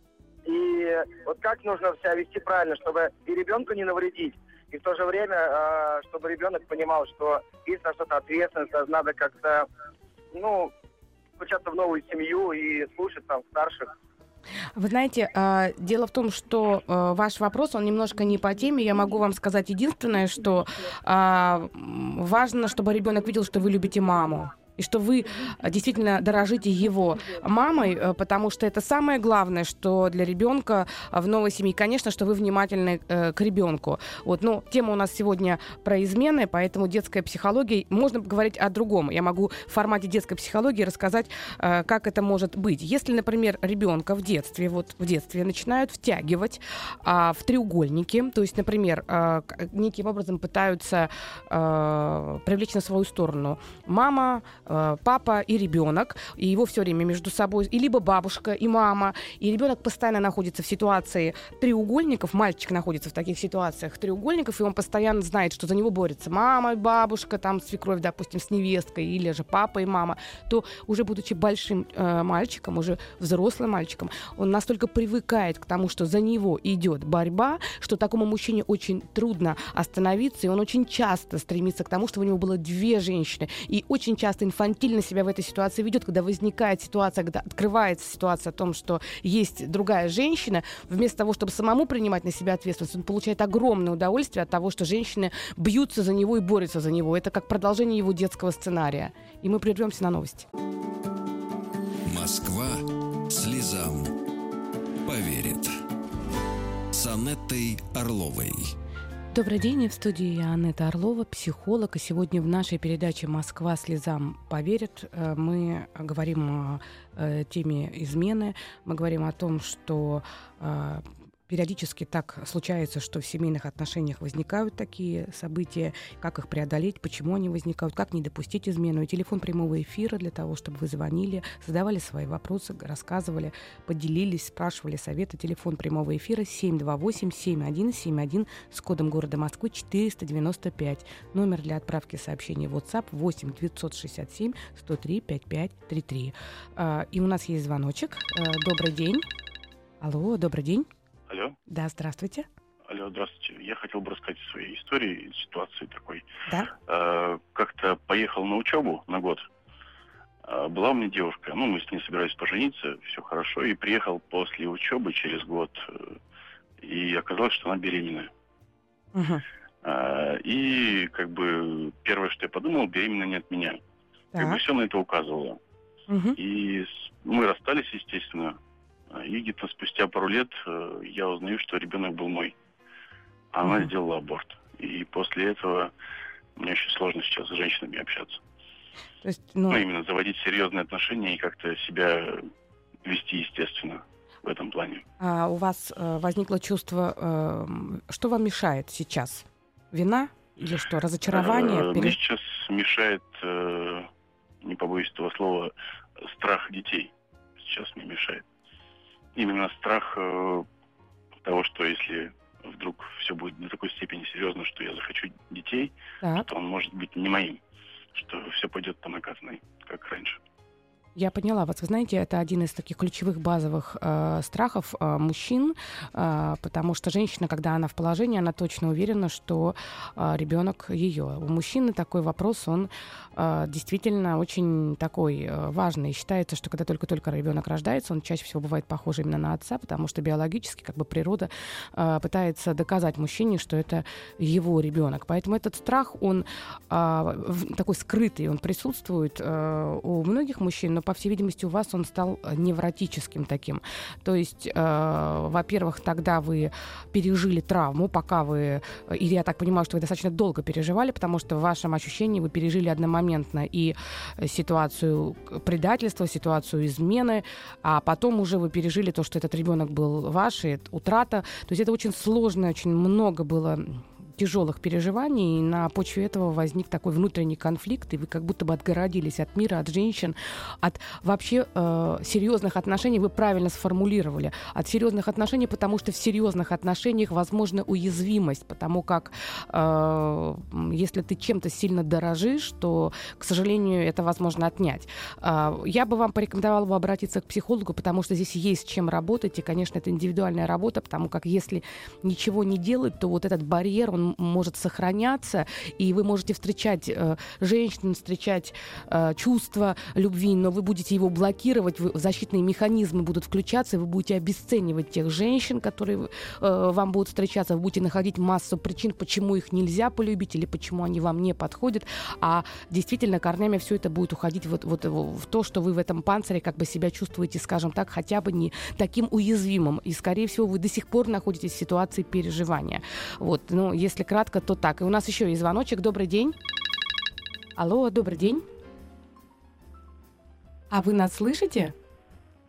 И вот как нужно себя вести правильно, чтобы и ребенку не навредить, и в то же время, э, чтобы ребенок понимал, что есть на что-то ответственность, надо как-то, ну, включаться в новую семью и слушать там старших. Вы знаете, э, дело в том, что ваш вопрос, он немножко не по теме. Я могу вам сказать единственное, что важно, чтобы ребенок видел, что вы любите маму и что вы э, действительно дорожите его мамой, э, потому что это самое главное, что для ребенка э, в новой семье. Конечно, что вы внимательны к ребенку. Вот, но тема у нас сегодня про измены, поэтому детская психология. Можно поговорить о другом. Я могу в формате детской психологии рассказать, как это может быть. Если, например, ребенка в детстве, вот в детстве начинают втягивать а, в треугольники, то есть, например, а, неким образом пытаются а, привлечь на свою сторону мама, Э, папа и ребенок, и его все время между собой, и либо бабушка и мама, и ребенок постоянно находится в ситуации треугольников, мальчик находится в таких ситуациях треугольников, и он постоянно знает, что за него борется мама, бабушка, там свекровь, допустим, с невесткой, или же папа и мама, то уже будучи большим э, мальчиком, уже взрослым мальчиком, он настолько привыкает к тому, что за него идет борьба, что такому мужчине очень трудно остановиться, и он очень часто стремится к тому, чтобы у него было две женщины, и очень часто инфантильно себя в этой ситуации ведет, когда возникает ситуация, когда открывается ситуация о том, что есть другая женщина, вместо того, чтобы самому принимать на себя ответственность, он получает огромное удовольствие от того, что женщины бьются за него и борются за него. Это как продолжение его детского сценария. И мы прервемся на новости. Москва слезам поверит. С Анеттой Орловой. Добрый день, в студии Анетта Орлова, психолог. И сегодня в нашей передаче «Москва слезам поверит» э, мы говорим о э, теме измены, мы говорим о том, что э, Периодически так случается, что в семейных отношениях возникают такие события, как их преодолеть, почему они возникают, как не допустить измену. И телефон прямого эфира для того, чтобы вы звонили, задавали свои вопросы, рассказывали, поделились, спрашивали советы. Телефон прямого эфира 728-7171 с кодом города Москвы 495. Номер для отправки сообщений в WhatsApp 8 967 103 5533. И у нас есть звоночек. А, добрый день. Алло, добрый день. Да, здравствуйте. Алло, здравствуйте. Я хотел бы рассказать о своей истории, ситуации такой. Да. Э, как-то поехал на учебу на год. Э, была у меня девушка, ну, мы с ней собирались пожениться, все хорошо. И приехал после учебы через год, э, и оказалось, что она беременная. Угу. Э, и, как бы, первое, что я подумал, беременна не от меня. Так. Как бы все на это указывало. Угу. И мы расстались, естественно. И где-то спустя пару лет э, я узнаю, что ребенок был мой. А она mm-hmm. сделала аборт. И после этого мне очень сложно сейчас с женщинами общаться. То есть, ну... ну, именно заводить серьезные отношения и как-то себя вести естественно в этом плане. А у вас э, возникло чувство, э, что вам мешает сейчас? Вина или что, разочарование? Э, Мне сейчас мешает, э, не побоюсь этого слова, страх детей сейчас мне мешает. Именно страх э, того, что если вдруг все будет до такой степени серьезно, что я захочу детей, так. то он может быть не моим, что все пойдет по наказанной, как раньше. Я поняла вас. Вы знаете, это один из таких ключевых базовых э, страхов э, мужчин, э, потому что женщина, когда она в положении, она точно уверена, что э, ребенок ее. У мужчины такой вопрос, он э, действительно очень такой э, важный. считается, что когда только-только ребенок рождается, он чаще всего бывает похож именно на отца, потому что биологически, как бы природа э, пытается доказать мужчине, что это его ребенок. Поэтому этот страх, он э, такой скрытый, он присутствует э, у многих мужчин, но по всей видимости, у вас он стал э, невротическим таким. То есть, э, во-первых, тогда вы пережили травму, пока вы, э, или я так понимаю, что вы достаточно долго переживали, потому что в вашем ощущении вы пережили одномоментно и ситуацию предательства, ситуацию измены, а потом уже вы пережили то, что этот ребенок был ваш, и утрата. То есть это очень сложно, очень много было тяжелых переживаний, и на почве этого возник такой внутренний конфликт, и вы как будто бы отгородились от мира, от женщин, от вообще э, серьезных отношений, вы правильно сформулировали, от серьезных отношений, потому что в серьезных отношениях возможна уязвимость, потому как э, если ты чем-то сильно дорожишь, то, к сожалению, это возможно отнять. Э, я бы вам порекомендовала бы обратиться к психологу, потому что здесь есть чем работать, и, конечно, это индивидуальная работа, потому как если ничего не делать, то вот этот барьер, он может сохраняться, и вы можете встречать э, женщин, встречать э, чувство любви, но вы будете его блокировать, вы, защитные механизмы будут включаться, и вы будете обесценивать тех женщин, которые э, вам будут встречаться, вы будете находить массу причин, почему их нельзя полюбить или почему они вам не подходят, а действительно корнями все это будет уходить вот, вот в то, что вы в этом панцире как бы себя чувствуете, скажем так, хотя бы не таким уязвимым, и скорее всего вы до сих пор находитесь в ситуации переживания. Вот, ну, если если кратко, то так. И у нас еще есть звоночек. Добрый день. Алло, добрый день. А вы нас слышите?